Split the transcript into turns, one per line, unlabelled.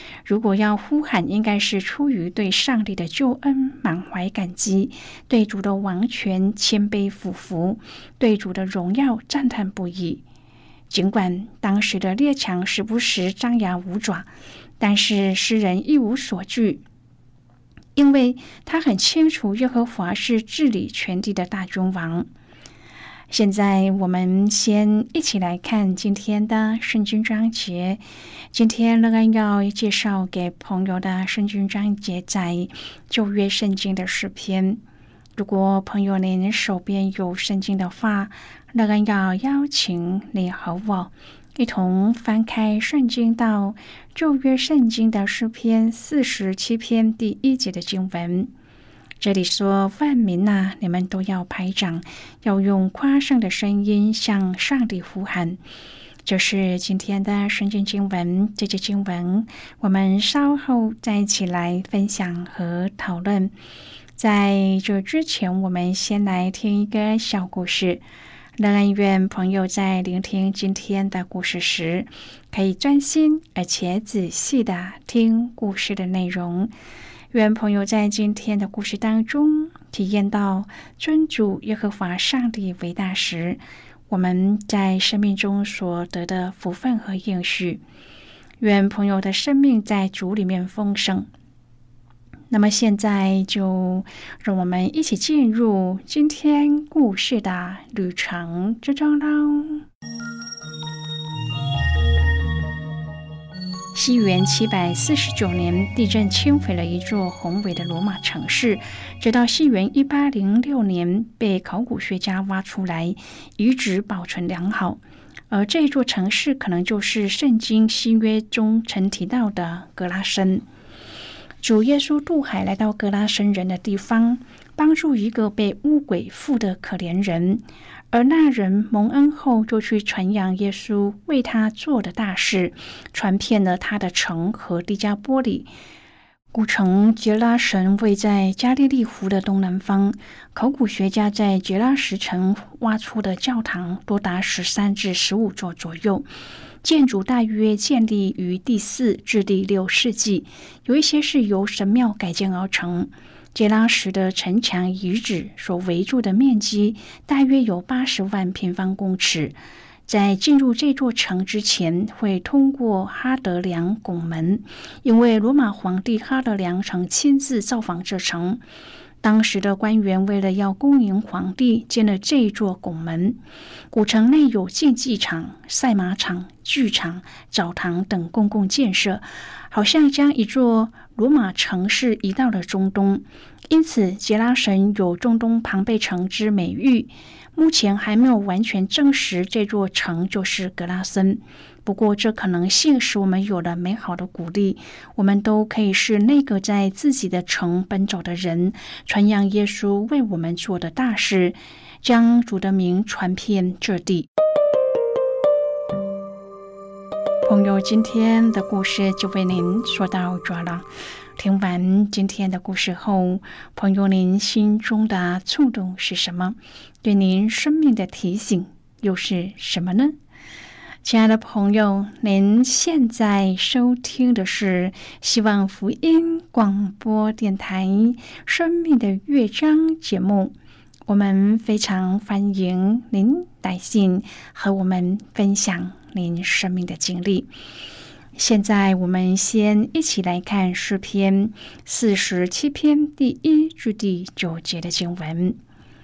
如果要呼喊，应该是出于对上帝的救恩满怀感激，对主的王权谦卑俯伏，对主的荣耀赞叹不已。尽管当时的列强时不时张牙舞爪，但是诗人一无所惧，因为他很清楚耶和华是治理全地的大君王。现在我们先一起来看今天的圣经章节。今天乐安要介绍给朋友的圣经章节在旧约圣经的诗篇。如果朋友您手边有圣经的话，乐安要邀请你和我一同翻开圣经到旧约圣经的诗篇四十七篇第一节的经文。这里说：“万民呐，你们都要拍掌，要用夸胜的声音向上帝呼喊。”这是今天的圣经经文。这节经文我们稍后再一起来分享和讨论。在这之前，我们先来听一个小故事。仍然愿朋友在聆听今天的故事时，可以专心而且仔细的听故事的内容。愿朋友在今天的故事当中体验到尊主耶和华上帝伟大时，我们在生命中所得的福分和应许。愿朋友的生命在主里面丰盛。那么现在就让我们一起进入今天故事的旅程之中喽。西元七百四十九年，地震摧毁了一座宏伟的罗马城市。直到西元一八零六年，被考古学家挖出来，遗址保存良好。而这座城市可能就是圣经新约中曾提到的格拉森。主耶稣渡海来到格拉森人的地方，帮助一个被巫鬼附的可怜人。而那人蒙恩后，就去传扬耶稣为他做的大事，传遍了他的城和迪加波里。古城杰拉神位在加利利湖的东南方。考古学家在杰拉什城挖出的教堂多达十三至十五座左右，建筑大约建立于第四至第六世纪，有一些是由神庙改建而成。杰拉什的城墙遗址所围住的面积大约有八十万平方公尺。在进入这座城之前，会通过哈德良拱门，因为罗马皇帝哈德良曾亲自造访这城。当时的官员为了要恭迎皇帝，建了这座拱门。古城内有竞技场、赛马场、剧场、澡堂等公共建设，好像将一座。罗马城市移到了中东，因此杰拉神有中东庞贝城之美誉。目前还没有完全证实这座城就是格拉森，不过这可能性使我们有了美好的鼓励。我们都可以是那个在自己的城奔走的人，传扬耶稣为我们做的大事，将主的名传遍这地。朋友，今天的故事就为您说到这了。听完今天的故事后，朋友，您心中的触动是什么？对您生命的提醒又是什么呢？亲爱的朋友，您现在收听的是希望福音广播电台《生命的乐章》节目。我们非常欢迎您来信和我们分享您生命的经历。现在，我们先一起来看诗篇四十七篇第一至第九节的经文。